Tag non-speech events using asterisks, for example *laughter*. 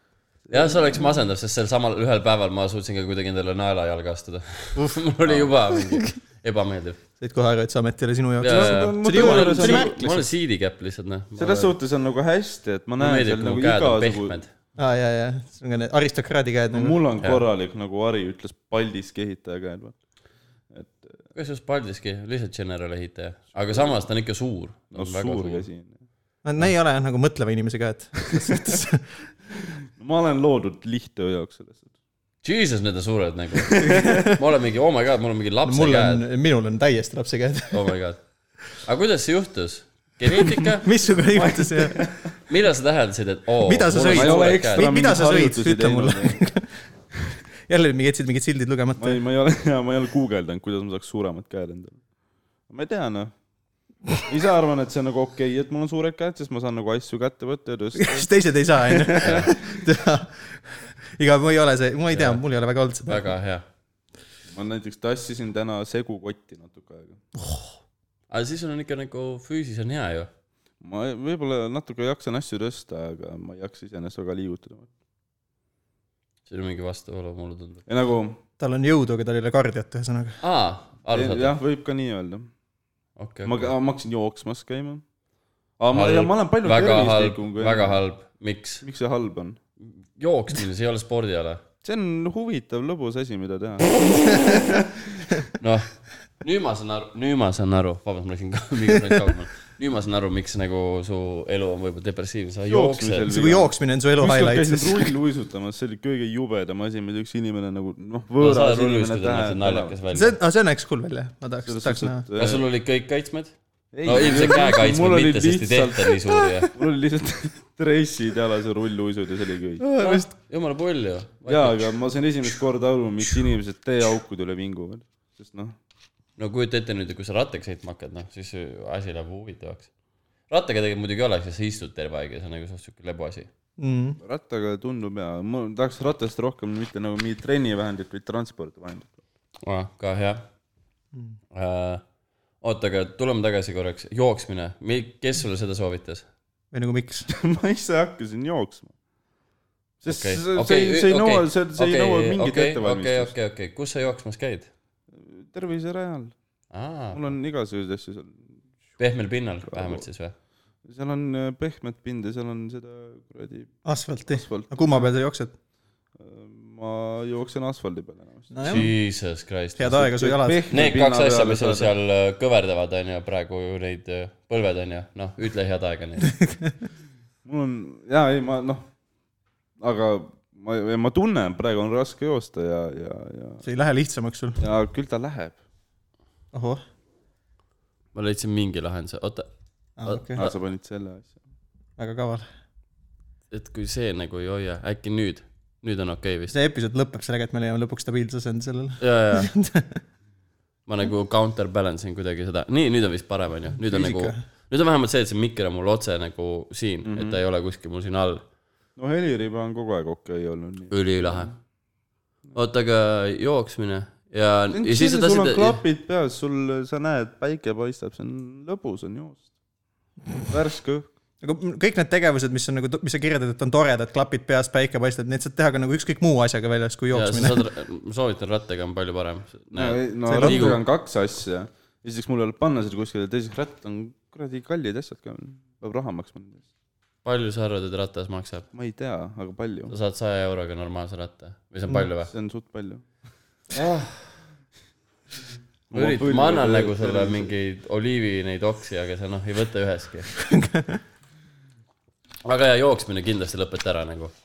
jah , see oleks masendav , sest sel samal ühel päeval ma suutsin ka kuidagi endale naela jalga astuda . *laughs* mul oli juba mingi ebameeldiv . said kohe aru , et see amet ei ole sinu jaoks . See oli jumala- see oli märk mul on siidikäpp lihtsalt noh . selles suhtes on nagu hästi , et ma mulle näen seal meeldib , kui mu nagu käed on igasugu pehmed .. aa , jaa , jaa , see on ka need aristokraadi käed nagu . mul on korralik , nagu Ari ütles , Paldiski ehitaja käed , vaata . kusjuures Paldiski , lihtsalt general ehitaja , aga samas ta on ikka suur . no suur . käsi on ju . no need ei ole jah nagu mõtleva inimese käed . *laughs* ma olen loodud lihttöö jaoks selles suhtes . Jesus , need on suured nagu . ma olen mingi , oh my god , mul on mingi lapse mul käed on , minul on täiesti lapse käed . oh my god . aga kuidas see juhtus ? geneetika , *laughs* missugune juhtus jah ? millal sa täheldasid , et oh, oo , Mida sa sõid? ma ei ole Mi- ekstra mida mingeid sa sõid? harjutusi Ütle mulle. teinud . jälle mingi etsid mingid sildid ma lugemata . ei , ma ei ole , ma ei ole guugeldanud , kuidas ma saaks suuremad käed endale . ma ei tea , noh . ise arvan , et see on nagu okei okay, , et mul on suured käed , sest ma saan nagu asju kätte võtta ja tõsta . *laughs* siis teised ei *laughs* saa , onju . iga , ma ei ole see , ma ei tea , mul ei ole väga olnud seda . väga hea . ma näiteks tassisin täna segukotti natuke aega . aga siis sul on ikka nagu füüsis on hea ju . ma ei- võib-olla natuke jaksan asju tõsta , aga ma ei jaksa iseenesest väga liigutada . see on mingi vastuolu , mulle tundub . ja nagu tal on jõudu , aga tal ei ole kardiot , ühesõnaga . aa , arusaadav , jah , võib ka nii öelda . okei . ma , ma hakkasin jooksmas käima . aga ma , Halb. ja ma olen palju väga halb tervislikum , kui väga . halb , miks ? miks see halb on ? jooksmine , see ei ole spordiala . see on huvitav lõbus asi , mida teha . noh , nüüd ma saan aru , nüüd ma saan aru , vabandust , ma läksin ka mikrofonist kaugemale . nüüd ma saan aru , miks nagu su elu on võib-olla depressiivne , sa Jooksmisel. jooksed . see , kui jooksmine on su elu ükskord highlight , käisin *laughs* siis rulluisutamas , see oli kõige jubedam asi , mida üks inimene nagu noh , no sa võõras oled inimene rulluistuja , näed , see on naljakas see välja . on , see näeks cool välja , ma tahaks , selles tahaks suhtes , näha . et kas sul olid kõik kaitsmed ? Ei, no ilmselt mul käekaitsmed olid mitte , sest ei lihtsalt- tehta nii suuri *laughs* ja . mul oli lihtsalt dressid jalas ja rulluisud ja see oli kõik . jumala pull ju . jaa , aga ma sain esimest korda aru , miks inimesed teeaukude üle vinguvad , sest noh , no kujuta ette nüüd , kui sa rattaga sõitma hakkad , noh siis ju asi läheb huvitavaks . rattaga tegelikult muidugi ei ole , sest sa istud terve aeg ja see on nagu suht siuke lebu asi . Mm. rattaga tundub hea , ma tahaks ratast rohkem mitte nagu mingit trennivahendit , vaid transpordivahendit . ka hea Mm. uh, . oota , aga tuleme tagasi korraks , jooksmine , kes sulle seda soovitas ? või nagu *laughs* miks ? *laughs* ma ise hakkasin jooksma . sest Okei, okay. see , see , see ei okei, okei, nõua , see , see ei okei, nõua mingit okei, okei , ettevalmistust okay, okei , okei , kus sa jooksmas käid ? okay. . terviserajal , mul on igasuguseid asju seal , pehmel pinnal vähemalt siis või ? seal on äh, pehmet pinda , seal on seda kuradi , asfalti . Asfalt. aga kumma peal sa jooksed ? ma jooksen asfaldi peal enamasti . nojah , Jesus Christ . head aega su jalad . Need kaks asja , mis sul . seal äh, kõverdavad , on ju , praegu ju neid äh, põlved , on ju , noh , ütle head aega neile . mul on , jaa , ei ma noh , aga ma , ma tunnen , praegu on raske joosta ja , ja , ja , see ei lähe lihtsamaks sul ? ja küll ta läheb . ohoh , ma leidsin mingi lahenduse , oota , Ah, okei , aga sa panid selle asja . väga kaval . et kui see nagu ei hoia , äkki nüüd , nüüd on okei okay *laughs* vist . see episood lõpeb sellega , et me leiame lõpuks stabiilse asend sellele . ja , ja ma nagu counter balance in kuidagi seda , nii , nüüd on vist parem , on ju , nüüd on nagu Füüsika. , nüüd on vähemalt see , et see mikker on mul otse nagu siin mm , -hmm. et ta ei ole kuskil mul siin all , no heliriba on kogu aeg okei okay olnud nii . üliülahe . oota , aga jooksmine ja , ja siis sa sul on tahtsid , klapid peas , sul , sa näed , päike paistab , see on lõbus on joost . värske *laughs* õhk . *laughs* aga m- kõik need tegevused , mis on nagu , mis sa kirjeldad , et on toredad , klapid peas , päike paistab , neid saad teha ka nagu ükskõik muu asjaga väljas kui ja sa jooksmine . saad , ma soovitan rattaga on palju parem . no, ei- no see rattaga liigub. on kaks asja . esiteks mul ei ole panna seda kuskile , teiseks ratt on kuradi kallid asjad ka , peab raha maksma . palju sa arvad , et ratas maksab ? ma ei tea , aga palju sa . saad saja euroga normaalse ratta või see on palju või ? see on suht palju . ma üritan , ma annan nagu sulle . mingeid oliivi neid oksi , aga sa noh , ei võta üheski . *laughs* aga ja jooksmine kindlasti lõpeta ära nagu ,